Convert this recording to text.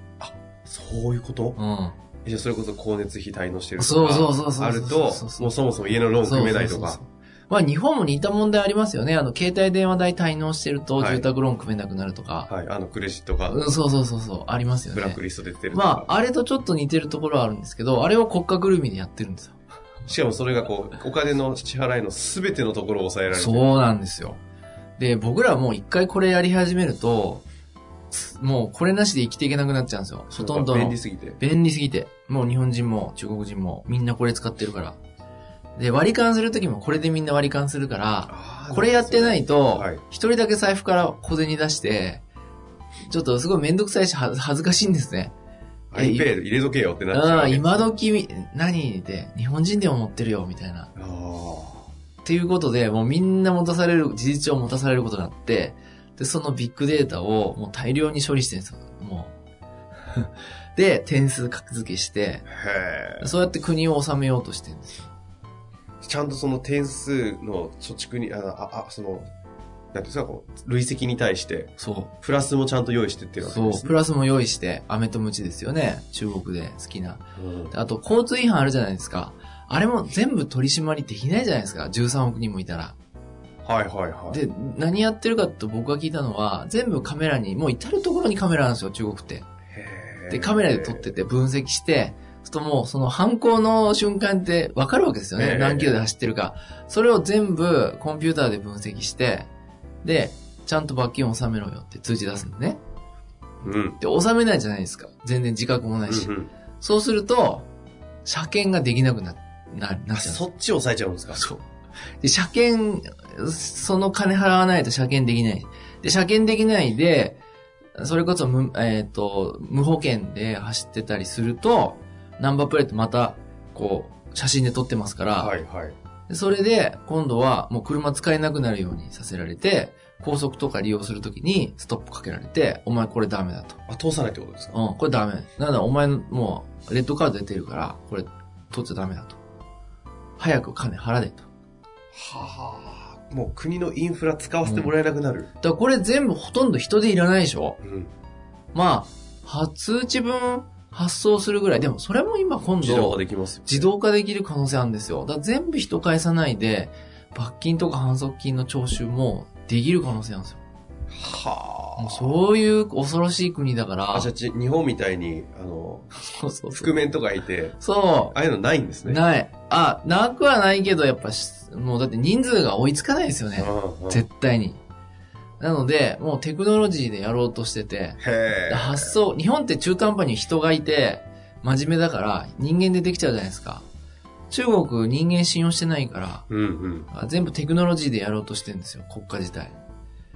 そういうこと？うん。じゃあそれこそ光熱費滞納してるとか。そうそうそうそうあるとそうそう、そうもうそもそも家のローン組めないとか？そうそうそう。まあ日本も似た問題ありますよね。あの、携帯電話代滞納してるとはい住宅ローン組めなくなるとか。はい。あの、クレジットがうん、そうそうそうそう、ありますよねブラック。リストで出てるとか。まあ、あれとちょっと似てるところはあるんですけど、あれを国家ぐるみでやってるんですよ。しかもそれがこう、お金の支払いのすべてのところを抑えられてる。そうなんですよ。で、僕らもう一回これやり始めると、もうこれなしで生きていけなくなっちゃうんですよ。ほとんどの。便利すぎて。便利すぎて。もう日本人も中国人もみんなこれ使ってるから。で、割り勘するときもこれでみんな割り勘するから、これやってないとはい、一人だけ財布から小銭出して、ちょっとすごいめんどくさいしは恥ずかしいんですね。iPad 入れとけよってなっちゃうああ、わけ。今時、何で、日本人でも持ってるよ、みたいな。あっていうことで、もうみんな持たされる、事実上持たされることになって、で、そのビッグデータをもう大量に処理してるんですよ。もう。で、点数格付けして。そうやって国を治めようとしてるんですよ。ちゃんとその点数の貯蓄に、あの、あ、あその、なんていうんですか、こう、累積に対して、そう。プラスもちゃんと用意してってるわけそう。ですね。プラスも用意して、飴とムチですよね。中国で好きな。うんであと、交通違反あるじゃないですか。あれも全部取り締まりできないじゃないですか。13億人もいたら。はいはいはい。で、何やってるかと僕が聞いたのは、全部カメラに、もう至るところにカメラなんですよ、中国って。で、カメラで撮ってて分析して、するともうその犯行の瞬間って分かるわけですよね。ええ何キロで走ってるか。それを全部コンピューターで分析して、で、ちゃんと罰金を納めろよって通知出すんでね。うん。で、納めないじゃないですか。全然自覚もないし。うんうんそうすると、車検ができなくな、な、なっちゃうそっちを抑えちゃうんですか？そう。で、車検、その金払わないと車検できない。で、車検できないで、それこそ無、えっ、と、無保険で走ってたりすると、ナンバープレートまた、こう、写真で撮ってますから、はいはい。でそれで、今度はもう車使えなくなるようにさせられて、高速とか利用するときにストップかけられて、お前これダメだと。あ、通さないってことですか？うん、これダメ。なんだ、お前のもう、レッドカード出てるから、これ、取っちゃダメだと。早く金払えと。はあ。もう国のインフラ使わせてもらえなくなる。だからこれ全部ほとんど人でいらないでしょ？うん。まあ、は通知分発送するぐらい。でもそれも今今自動化度、できますよ。自動化できる可能性あるんですよ。だから全部人返さないで、罰金とか反則金の徴収もできる可能性あるんですよ。はあ。もうそういう恐ろしい国だから。あ、じゃ日本みたいに、あの、そうそう。覆面とかいて、そああいうのないんですう。ね。ない。あ、なくはないけど、やっぱし、もうだって人数が追いつかないですよね。うんうん絶対に。なので、もうテクノロジーでやろうとしてて、へえ。発想、日本って中途半端に人がいて、真面目だから人間でできちゃうじゃないですか。中国人間信用してないから、うんうん。あ全部テクノロジーでやろうとしてるんですよ、国家自体。